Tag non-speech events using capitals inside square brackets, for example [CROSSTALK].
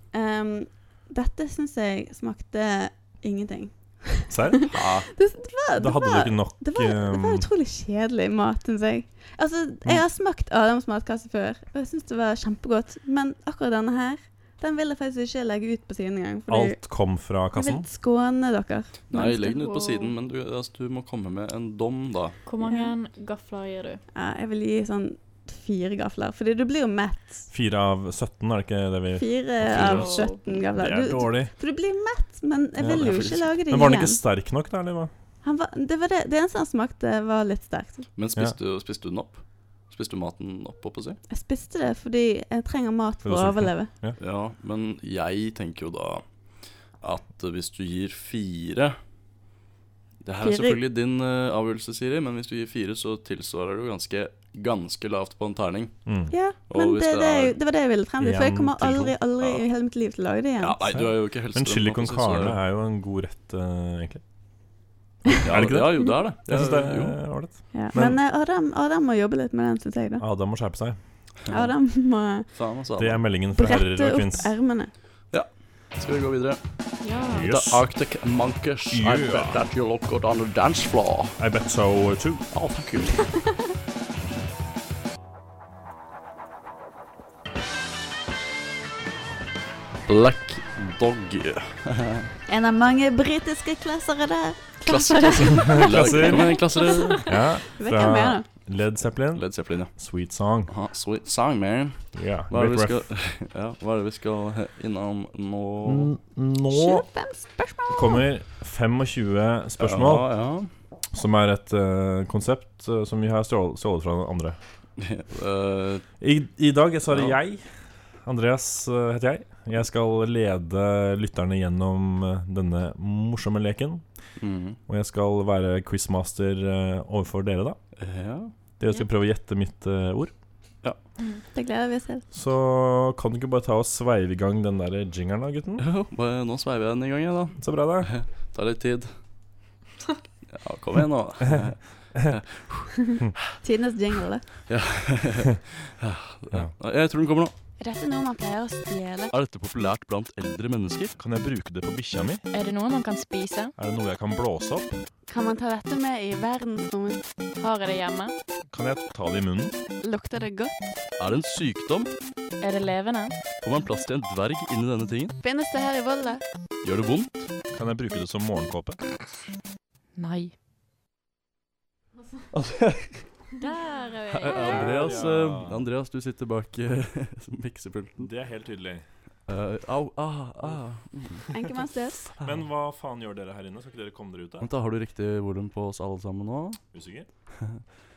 Ehm, dette syns jeg smakte ingenting. [LAUGHS] Serr? Ha. Det, det, var, det, Da hadde du var, ikke nok det, var, det var ehm, utrolig kjedelig mat, syns jeg. Altså, Mm. jeg har smakt Adams matkasse før, og jeg syns det var kjempegodt, men akkurat denne her, den vil jeg faktisk ikke legge ut på siden engang. fordi- Alt kom fra kassen? Jeg vil skåne dere. Nei, legg den ut på Wow. siden, men du, altså, du må komme med en dom, da. Hvor mange gafler gir du? Ja, jeg vil gi sånn terningkast fire gafler, fordi du blir jo mett. Fire av 17, er det ikke det vi Fire Fire. av 17 Det gafler. er Du, dårlig. for du blir mett, men jeg Ja, vil det er jo faktisk- ikke lage det Men var den ikke igjen. sterk nok, da, eller hva? Han var, det, var det, det eneste han smakte, var litt sterkt. Men spiste, du- spiste du den opp? Spiste du maten opp, oppå si? Jeg spiste det fordi jeg trenger mat For du for å er sulten. overleve. Ja, men jeg tenker jo da at hvis du gir fire Det her er Fire. selvfølgelig din eh, avgjørelse, Siri, men hvis du gir fire, så tilsvarer du ganske, ganske lavt på en terning. Mm. Ja, Og men hvis det, det det, er er jo- det var det jeg ville frem til, for jeg en kommer til to. aldri, aldri Ja. i hele mitt liv til å lage det igjen. Ja, nei, du er jo ikke helsevenn. Men chili con holdt jeg på å si, så- carne er jo en god rett, eh, egentlig. Ja, Er det ikke det? Ja, jo, det er det. Jeg syns det Ja, er jo. eh, ålreit. Ja. Men- Men, eh, Adam, Adam må jobbe litt med den, syns jeg. da. Adam må skjerpe seg. Adam må Faen, altså. Det er meldingen fra herrer brette og opp kvinns. ermene. Skal vi gå videre? Ja. Yes. The Arctic Monkeys. I Yeah. bet that you look good on the dance floor. I bet so too. Oh, thank you. [LAUGHS] Black Dog. En av mange britiske klassere der. [LAUGHS] Klasser. Klasser. Kom igjen, klasser. Ja, Vet ikke mer, fra da. Led Zeppelin, Led Zeppelin, ja. Sweet Song. Aha, sweet song, man. Ja, Hva er, det great vi ref. skal, [LAUGHS] ja, hva er det vi skal innom nå? N- Nå 25 spørsmål. kommer 25 spørsmål, Ja, som er et eh, konsept eh, som vi har stjål- stjålet fra andre. ja. Eh, I, I dag så er det Ja. jeg. Andreas eh, heter jeg. Jeg skal lede lytterne gjennom eh, denne morsomme leken. mm, Og jeg skal være quizmaster eh, overfor dere, da. ja. [LAUGHS] Dere skal prøve å gjette mitt eh, ord. Mm. Det gleder vi oss til. Så kan du ikke bare ta og sveive i gang den der jingeren, da, gutten? Jo, bare, nå sveiver jeg den i gang, jeg, da. Så bra, da. Tar litt tid. Ja, kom igjen, nå. [LAUGHS] Tidenes jingle. da. Ja. Jeg tror den kommer nå. Er dette noe man pleier å stjele? Er dette populært blant eldre mennesker? Kan jeg bruke det på bikkja mi? Er det noe man kan spise? Er det noe jeg kan blåse opp? Kan man ta dette med i verdensrommet? Har jeg det hjemme? Kan jeg ta det i munnen? Lukter det godt? Er det en sykdom? Er det levende? Får man plass til en dverg inni denne tingen? Finnes det her i Volda? Gjør det vondt? Kan jeg bruke det som morgenkåpe? Nei. [LAUGHS] Der er vi. Andreas, eh, Andreas, du sitter bak eh, [LAUGHS] miksepulten. Det er helt tydelig. Eh, au, ah, ah. Enkemannsdød? Men hva faen gjør dere her inne? Skal ikke dere komme dere ut, Vent da, Har du riktig volum på oss alle sammen nå? da? Usikker?